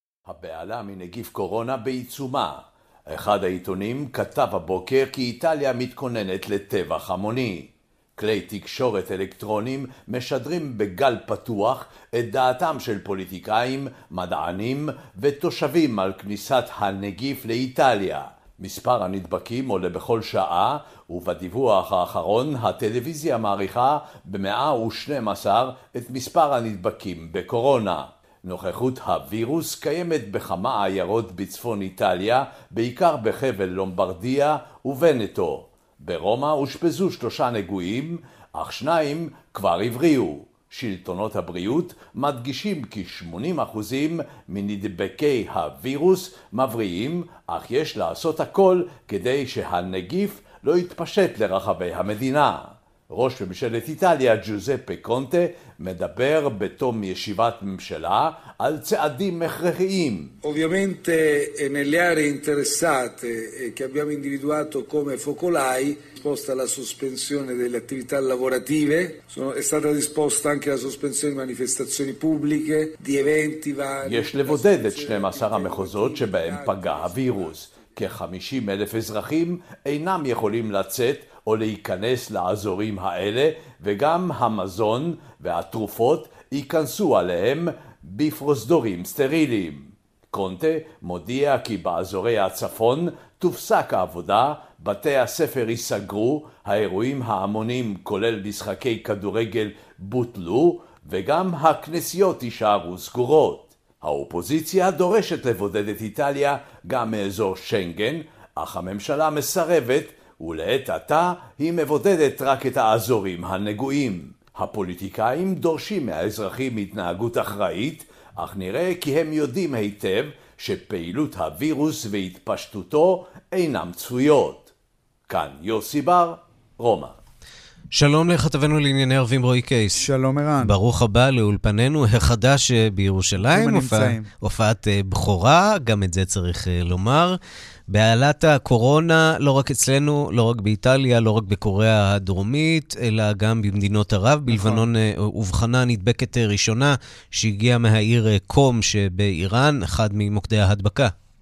הבהלה מנגיף קורונה בעיצומה. אחד העיתונים כתב הבוקר כי איטליה מתכוננת לטבח המוני. כלי תקשורת אלקטרונים משדרים בגל פתוח את דעתם של פוליטיקאים, מדענים ותושבים על כניסת הנגיף לאיטליה. מספר הנדבקים עולה בכל שעה, ובדיווח האחרון הטלוויזיה מעריכה ב-112 את מספר הנדבקים בקורונה. נוכחות הווירוס קיימת בכמה עיירות בצפון איטליה, בעיקר בחבל לומברדיה וונטו. ברומא אושפזו שלושה נגועים, אך שניים כבר הבריאו. שלטונות הבריאות מדגישים כי 80% מנדבקי הווירוס מבריאים, אך יש לעשות הכל כדי שהנגיף לא יתפשט לרחבי המדינה. ראש ממשלת איטליה ג'וזפה קונטה מדבר בתום ישיבת ממשלה על צעדים הכרחיים. Ovviamente eh, nelle aree interessate eh, che abbiamo individuato come focolai, disposta la sospensione delle attività lavorative, sono- è stata disposta anche la sospensione di manifestazioni pubbliche, di eventi vari. יש לבודד את 12 המחוזות שבהם פגע הווירוס. כ-50 אלף אזרחים אינם יכולים לצאת או להיכנס לאזורים האלה, וגם המזון והתרופות ייכנסו עליהם בפרוזדורים סטריליים. קונטה מודיע כי באזורי הצפון תופסק העבודה, בתי הספר ייסגרו, האירועים ההמונים כולל משחקי כדורגל בוטלו, וגם הכנסיות יישארו סגורות. האופוזיציה דורשת לבודד את איטליה גם מאזור שנגן, אך הממשלה מסרבת, ולעת עתה היא מבודדת רק את האזורים הנגועים. הפוליטיקאים דורשים מהאזרחים התנהגות אחראית, אך נראה כי הם יודעים היטב שפעילות הווירוס והתפשטותו אינם צפויות. כאן יוסי בר, רומא. שלום לכתבנו לענייני ערבים רועי קייס. שלום ערן. ברוך הבא לאולפנינו החדש אה, בירושלים. הופעה, הופעת אה, בכורה, גם את זה צריך אה, לומר. בהעלת הקורונה, לא רק אצלנו, לא רק באיטליה, לא רק בקוריאה הדרומית, אלא גם במדינות ערב. נכון. בלבנון אובחנה נדבקת ראשונה שהגיעה מהעיר קום שבאיראן, אחד ממוקדי ההדבקה.